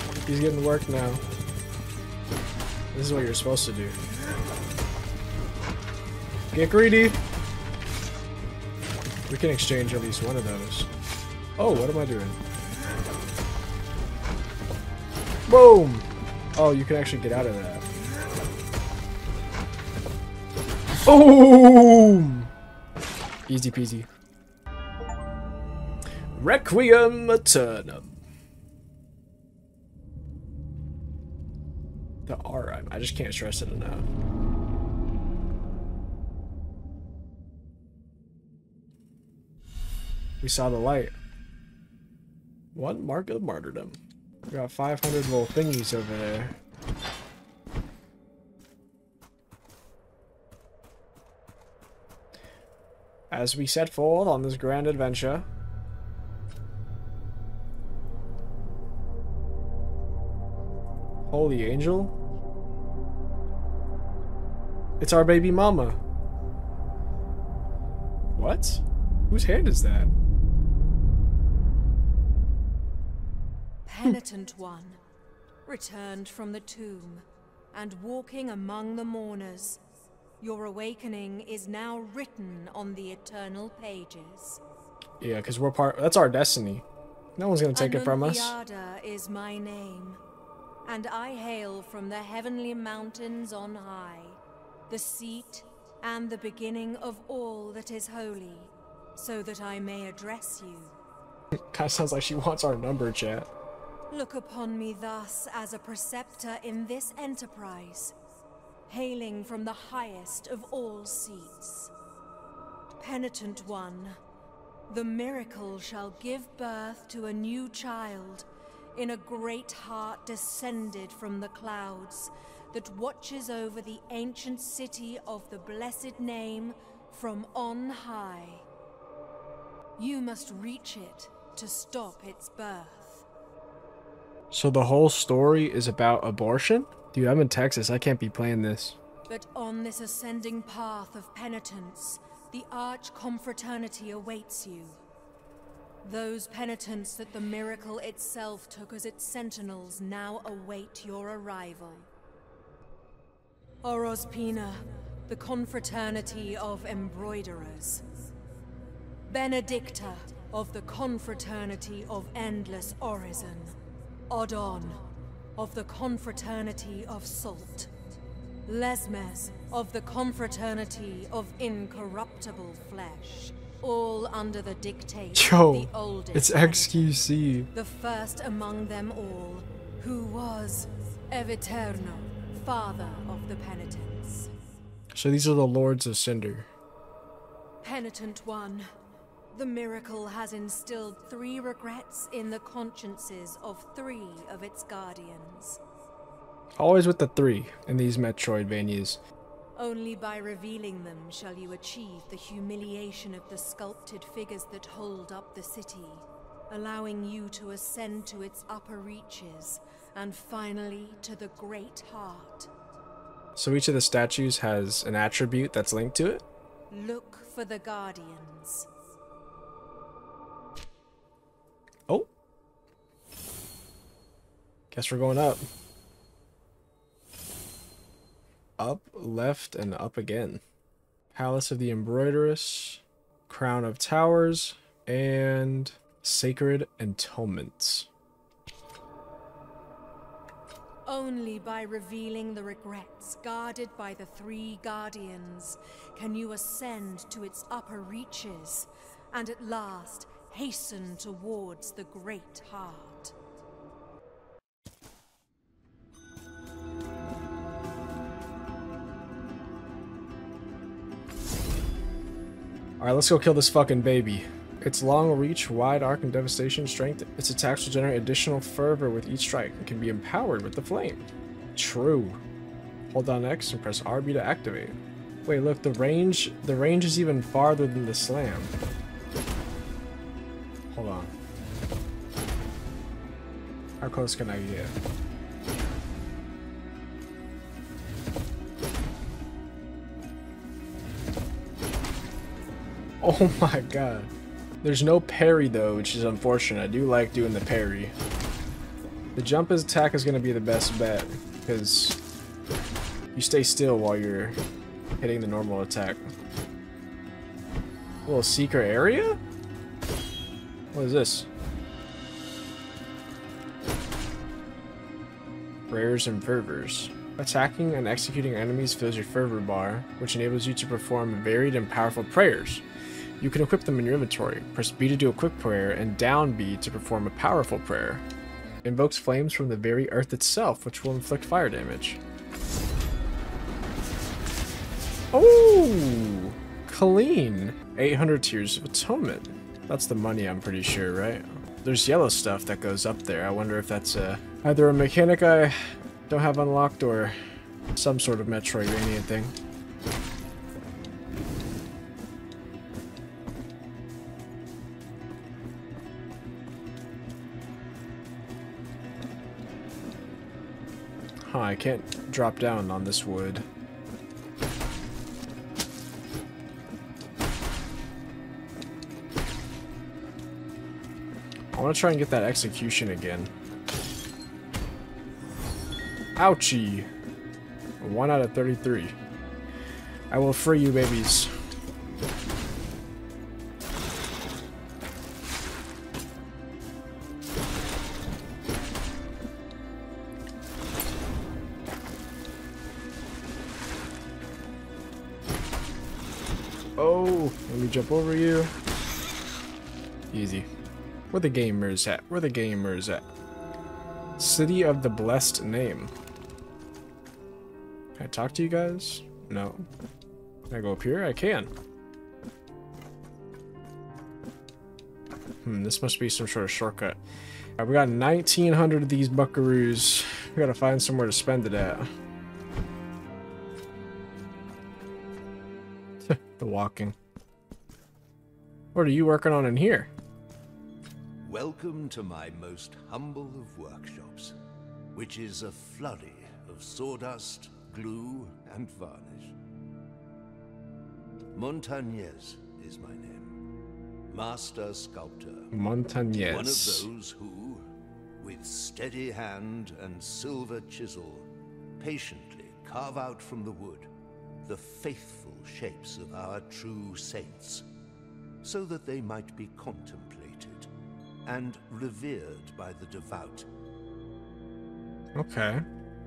He's getting work now. This is what you're supposed to do. Get greedy! We can exchange at least one of those. Oh, what am I doing? Boom! Oh, you can actually get out of that. Boom! Easy peasy. Requiem Aeternum. The R, I just can't stress it enough. We saw the light. One mark of martyrdom. We got 500 little thingies over there. As we set forth on this grand adventure, Holy Angel? It's our baby mama. What? Whose hand is that? Penitent one, returned from the tomb, and walking among the mourners. Your awakening is now written on the eternal pages. Yeah, because we're part. That's our destiny. No one's gonna take it from us. Is my name, and I hail from the heavenly mountains on high, the seat and the beginning of all that is holy, so that I may address you. Kind of sounds like she wants our number, chat. Look upon me thus as a preceptor in this enterprise, hailing from the highest of all seats. Penitent one, the miracle shall give birth to a new child in a great heart descended from the clouds that watches over the ancient city of the blessed name from on high. You must reach it to stop its birth. So the whole story is about abortion? Dude, I'm in Texas. I can't be playing this. But on this ascending path of penitence, the arch confraternity awaits you. Those penitents that the miracle itself took as its sentinels now await your arrival. Orospina, the confraternity of embroiderers. Benedicta of the confraternity of endless orison. Odon of the confraternity of salt. Lesmes of the confraternity of incorruptible flesh. All under the dictate Yo, of the oldest it's XQC. the first among them all, who was Eviterno, father of the penitents. So these are the Lords of Cinder. Penitent one, the miracle has instilled three regrets in the consciences of three of its guardians. Always with the three in these Metroidvanias. Only by revealing them shall you achieve the humiliation of the sculpted figures that hold up the city, allowing you to ascend to its upper reaches and finally to the great heart. So each of the statues has an attribute that's linked to it? Look for the guardians. Guess we're going up. Up, left, and up again. Palace of the Embroideress, Crown of Towers, and Sacred Entombments. Only by revealing the regrets guarded by the three guardians can you ascend to its upper reaches and at last hasten towards the great heart. Alright, let's go kill this fucking baby. Its long reach, wide arc, and devastation strength, its attacks will generate additional fervor with each strike and can be empowered with the flame. True. Hold down X and press RB to activate. Wait, look, the range the range is even farther than the slam. Hold on. How close can I get? Oh my god. There's no parry though, which is unfortunate. I do like doing the parry. The jump attack is going to be the best bet because you stay still while you're hitting the normal attack. A little secret area? What is this? Prayers and fervors. Attacking and executing enemies fills your fervor bar, which enables you to perform varied and powerful prayers. You can equip them in your inventory. Press B to do a quick prayer and down B to perform a powerful prayer. Invokes flames from the very earth itself, which will inflict fire damage. Oh, clean. 800 Tears of Atonement. That's the money, I'm pretty sure, right? There's yellow stuff that goes up there. I wonder if that's a, either a mechanic I don't have unlocked or some sort of Metroidvania thing. I can't drop down on this wood. I want to try and get that execution again. Ouchie. One out of 33. I will free you babies. Oh, let me jump over you. Easy. Where the gamers at? Where the gamers at? City of the Blessed Name. Can I talk to you guys? No. Can I go up here? I can. Hmm, this must be some sort of shortcut. Right, we got 1,900 of these buckaroos. We gotta find somewhere to spend it at. The walking. What are you working on in here? Welcome to my most humble of workshops, which is a flurry of sawdust, glue, and varnish. Montagnez is my name. Master Sculptor. Montagnez. One of those who, with steady hand and silver chisel, patiently carve out from the wood the faithful shapes of our true saints, so that they might be contemplated and revered by the devout. Okay.